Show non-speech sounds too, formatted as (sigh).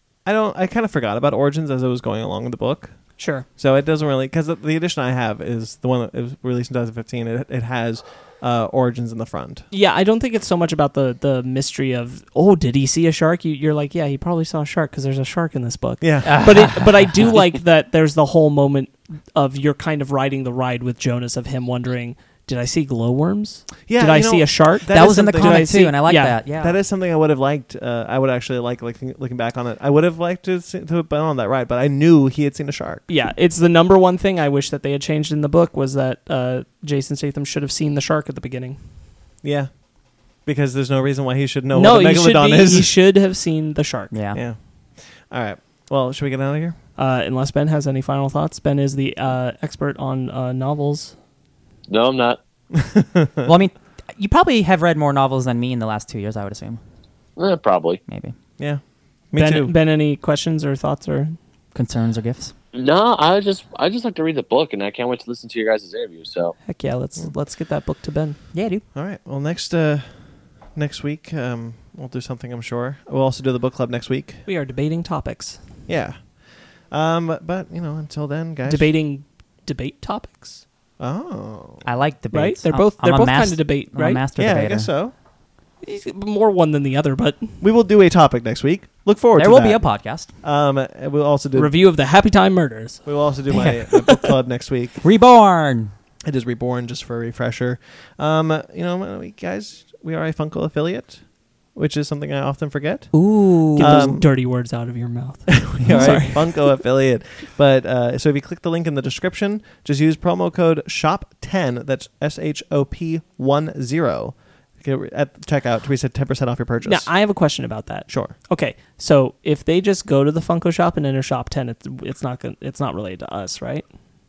I don't. I kind of forgot about origins as I was going along with the book, sure so it doesn't really because the, the edition I have is the one that was released in 2015. It it has uh, origins in the front. Yeah, I don't think it's so much about the the mystery of oh, did he see a shark? You, you're like, yeah, he probably saw a shark because there's a shark in this book. Yeah, But it, but (laughs) I do like that there's the whole moment of you're kind of riding the ride with Jonas of him wondering, did I see glowworms? yeah. did I you know, see a shark? that That, is was in the something- Did I comic see- too, and I like yeah. that. Yeah. That is something I would have liked. Uh, I would actually like looking, looking back on it. I would have liked to, see, to have been on that ride, but I knew he had seen a shark. yeah, it's the number one thing I wish that they had changed in the book was that uh, Jason Statham should have seen the shark at the beginning. Yeah, because there's no reason why he should know no, what a you should megalodon be, is. you should have seen the shark. yeah. yeah. All right. Well, should we get out of here? Uh, unless Ben has any final thoughts, Ben is the uh, expert on uh, novels. No, I'm not. Well, I mean, you probably have read more novels than me in the last two years, I would assume. Eh, probably. Maybe. Yeah. Me ben, too. Ben, any questions or thoughts or Concerns or gifts? No, I just I just like to read the book, and I can't wait to listen to your guys' interview. So Heck yeah, let's Mm. let's get that book to Ben. Yeah, dude. All right. Well, next uh, next week um, we'll do something. I'm sure we'll also do the book club next week. We are debating topics. Yeah. Um, but you know, until then, guys. Debating debate topics, Oh. I like right? debates. They're I'm- both I'm they're a both mas- kind of debate, I'm a right? Eh, master yeah, debater. I guess so. More one than the other, but We will do a topic next week. Look forward There to will that. be a podcast. Um, and we'll also do review of the Happy Time Murders. we will also (laughs) do my, my book club next week. Reborn. It is reborn just for a refresher. Um, you know, we guys, we are a Funkle affiliate, which is something I often forget. (laughs) Ooh. Get Um, those dirty words out of your (laughs) mouth. All right, (laughs) Funko affiliate. But uh, so if you click the link in the description, just use promo code SHOP10. That's S H O P 1 0 at checkout to be said 10% off your purchase. now, I have a question about that. sure. Okay, so if they just go to the Funko shop and enter shop ten, it's it's not gonna, it's not related to us, right?